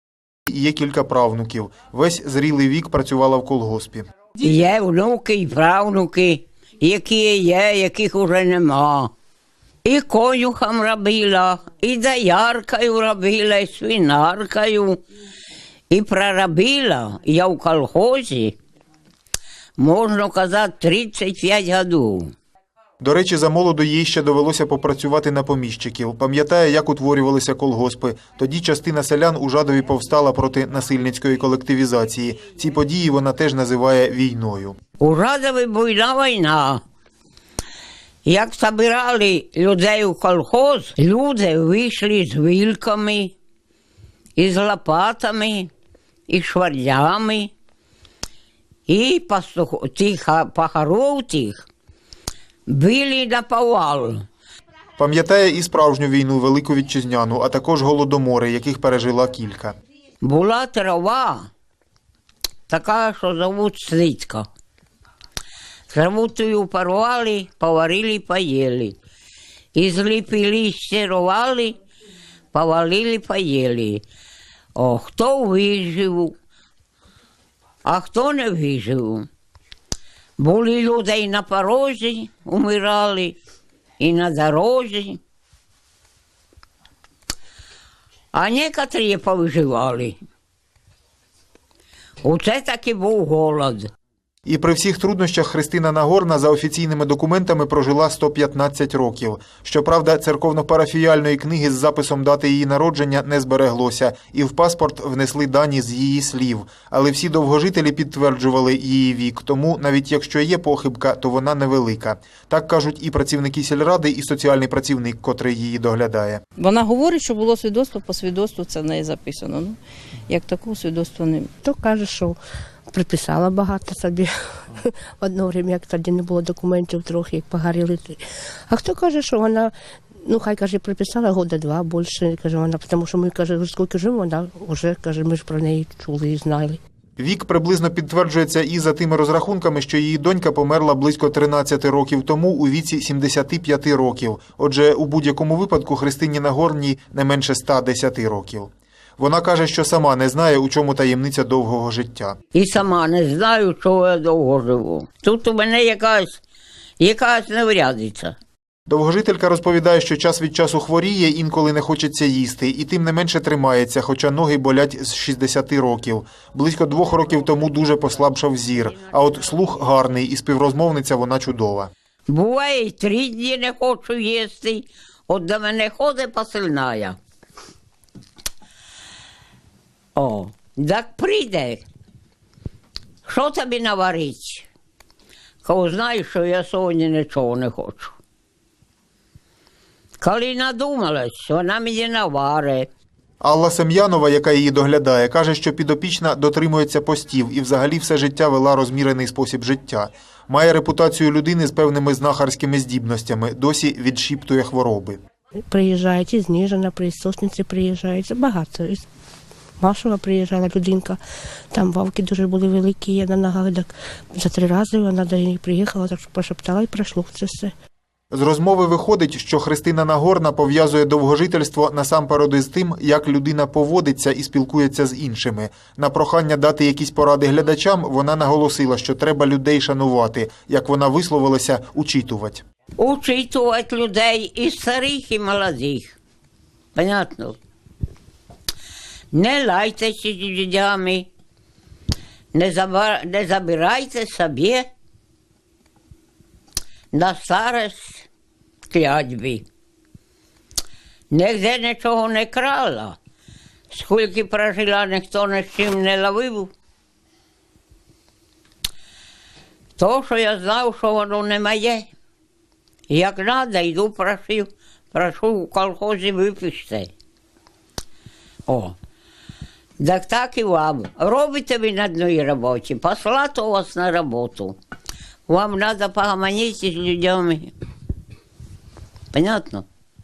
і є кілька правнуків. Весь зрілий вік працювала в колгоспі. Є внуки і правнуки, які є, яких уже нема. І конюхам робила, і дояркою робила, і свинаркою, і проробила. Я в колхозі, можна казати, 35 років. До речі, за молоду їй ще довелося попрацювати на поміщиків. Пам'ятає, як утворювалися колгоспи. Тоді частина селян у Жадові повстала проти насильницької колективізації. Ці події вона теж називає війною. У Радові була війна. Як збирали людей у колхоз, люди вийшли з вилками, і з лопатами, і шварлями, і пастух, тих пахаров тих били на повал. Пам'ятає і справжню війну, Велику Вітчизняну, а також голодомори, яких пережила кілька. Була трава, така, що зовуть слицька. Траву порвали, поварили, поїли. І зліпили, стирували, повалили, поїли. О, хто вижив, а хто не вижив. Були люди і на порозі, умирали, і на дорозі. А некоторі повиживали. Оце таки був голод. І при всіх труднощах Христина Нагорна за офіційними документами прожила 115 років. Щоправда, церковно-парафіяльної книги з записом дати її народження не збереглося, і в паспорт внесли дані з її слів. Але всі довгожителі підтверджували її вік, тому навіть якщо є похибка, то вона невелика. Так кажуть і працівники сільради, і соціальний працівник, котрий її доглядає. Вона говорить, що було свідоцтво, по свідоцтву це в неї записано. Ну, як такого свідоцтва немає. То каже, що приписала багато собі. Одно время, як тоді не було документів трохи, як погоріли. А хто каже, що вона, ну хай каже, приписала года два більше, каже вона, тому що ми каже, скільки живемо, вона вже каже, ми ж про неї чули і знали. Вік приблизно підтверджується і за тими розрахунками, що її донька померла близько 13 років тому у віці 75 років. Отже, у будь-якому випадку Христині Нагорній не менше 110 років. Вона каже, що сама не знає, у чому таємниця довгого життя. І сама не знаю, чого я довго живу. Тут у мене якась, якась неврядиця. Довгожителька розповідає, що час від часу хворіє, інколи не хочеться їсти, і тим не менше тримається, хоча ноги болять з 60 років. Близько двох років тому дуже послабшав зір. А от слух гарний, і співрозмовниця вона чудова. Буває, три дні не хочу їсти. От до мене ходить посильная. О, так прийде. Що тобі наварить? Коли знаєш, що я сьогодні нічого не хочу. Коли надумалась, вона мені наварить. Алла Сем'янова, яка її доглядає, каже, що підопічна дотримується постів і взагалі все життя вела розмірений спосіб життя. Має репутацію людини з певними знахарськими здібностями, досі відшіптує хвороби. Приїжджають із Ніжина, при Сосниці приїжджають, багато. Машова приїжджала людинка, там вавки дуже були великі, я на ногах, так за три рази вона до неї приїхала, так що пошептала і пройшло це все. З розмови виходить, що Христина Нагорна пов'язує довгожительство насамперед із тим, як людина поводиться і спілкується з іншими. На прохання дати якісь поради глядачам вона наголосила, що треба людей шанувати, як вона висловилася, учитувати. Учитувати людей і старих, і молодих. Понятно? Не лайтеся з людьми, не, заба- не забирайте собі на старость клятьбі. Нігде нічого не крала. Скільки прожила, ніхто ні з чим не ловив. То, що я знав, що воно не моє. Як треба, йду прошу, прошу в колхозі випиште. О. Так так і вам. Робите ви на одній роботі, послати вас на роботу. Вам треба погаманіти з людьми. Понятно?